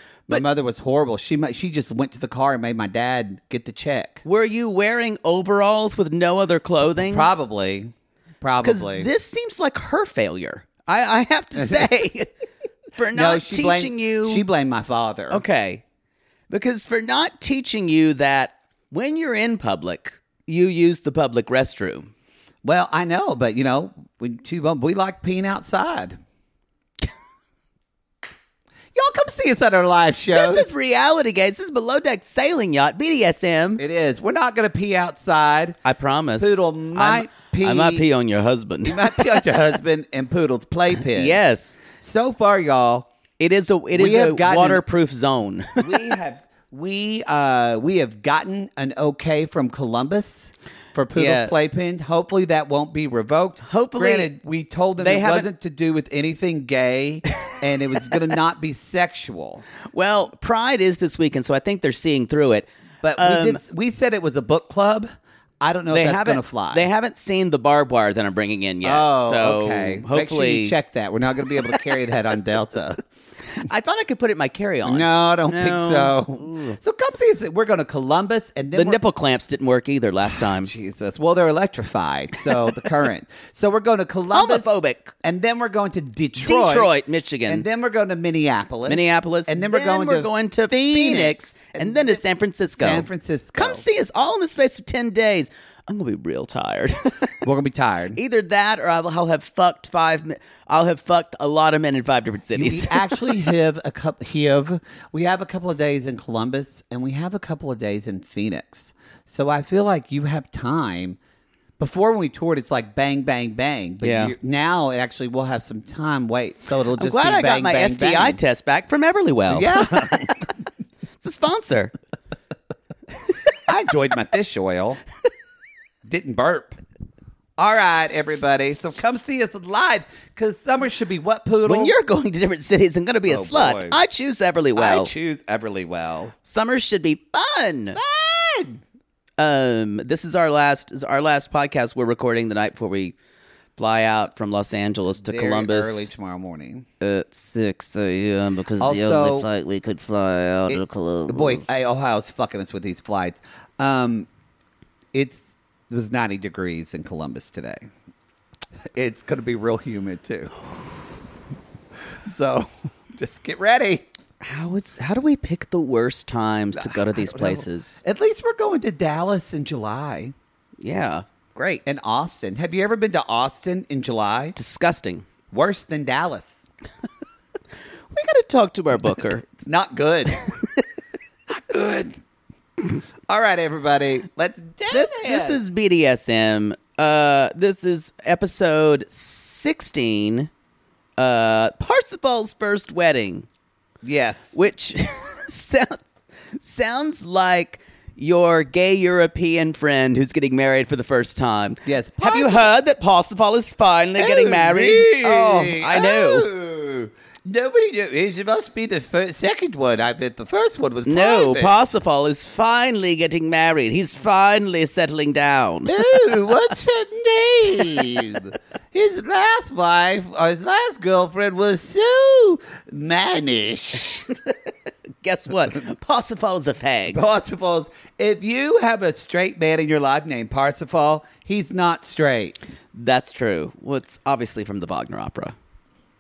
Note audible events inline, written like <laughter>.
My mother was horrible. She mu- she just went to the car and made my dad get the check. Were you wearing overalls with no other clothing? Probably, Because probably. this seems like her failure. I, I have <laughs> to say, <laughs> for not she teaching blamed- you. She blamed my father. okay, because for not teaching you that when you're in public, you use the public restroom. Well, I know, but you know, we she, we like peeing outside. <laughs> Y'all come see us at our live show. This is reality, guys. This is below deck sailing yacht BDSM. it is. We're not going to pee outside. I promise. Poodle I'm- might pee- I might pee on your <laughs> husband. You might pee on your husband and Poodle's playpen. <laughs> yes, So far, y'all, it is a it We is a have gotten- waterproof zone. <laughs> we have we uh we have gotten an okay from Columbus for Poodle's Yeah. playpen. Hopefully that won't be revoked. Hopefully- granted, we told them They it haven't- wasn't to do with anything <laughs> gay, and it was going to not be sexual. well, Pride is this weekend, so I think they're seeing through it. But Um, we did. We said it was a book club. I don't know they if that's haven't going to fly. They haven't seen the barbed wire that I'm bringing in yet. Oh, so okay. Make sure Hopefully, you check that. We're not going to be able to carry that on <laughs> Delta. I thought I could put it in my carry on. No, I don't No. think so. So come see us. We're going to Columbus, and then the we're- nipple clamps didn't work <sighs> either last time. Jesus. Well, they're electrified, so the current. <laughs> So we're going to Columbus, Homophobic. and then we're going to Detroit, Detroit, Michigan. and then we're going to Minneapolis, Minneapolis, and then we're going to Phoenix, and, then to San Francisco. San Francisco. Come see us all in the space of ten days. I'm gonna be <laughs> real tired. We're going to be tired. Either that, or I'll, I'll have fucked five. mi- I'll have fucked a lot of men in five different We cities. <laughs> <laughs> actually have a couple. Have we have a couple of days in Columbus, and we have a couple of days in Phoenix. So I feel like you have time. Before when we toured, it's like bang, bang, bang. But Yeah. you're- now it actually will have some time wait, so it'll just. I'm glad be I bang, got my bang, STI bang. test back from Everlywell. Yeah, it's a sponsor. <laughs> I enjoyed my fish oil. Didn't burp. All right, everybody. So come see us live because summer should be what poodle. When you're going to different cities and going to be a Oh, slut, boy. I choose Everlywell. I choose Everly well. Summer should be fun. Um, this is our last is our last podcast. We're recording the night before we fly out from Los Angeles to Very Columbus early tomorrow morning. at six a.m. because the Also- only flight we could fly out It- of Columbus. Boy, I, Ohio's fucking us with these flights. Um, it's it was 90 degrees in Columbus today. It's going to be real humid too. <laughs> So <laughs> just get ready. how is how do we pick the worst times to go <laughs> to these <sighs> I don't know. places? At least we're going to Dallas in July Yeah, great and Austin. Have you ever been to Austin in July? disgusting. Worse than Dallas. We got to talk to our booker. It's not <laughs> good. not good. All right, everybody. Let's do this, this. this is BDSM. Uh, this is episode sixteen. Uh, Parsifal's first wedding, yes. which <laughs> sounds sounds like your gay European friend who's getting married for the first time. Yes, Have you Parsif- heard that Parsifal is finally getting married? Oh, I know. know. Oh. Nobody knew. It must be the first, second one. I bet the first one was No, private. Parsifal is finally getting married. He's finally settling down. Ooh, what's her name? His last wife, or his last girlfriend, was so mannish. Guess <laughs> what? Parsifal is a fag. Parsifal's. If you have a straight man in your life named Parsifal, he's not straight. That's true. Well, it's obviously from the Wagner opera.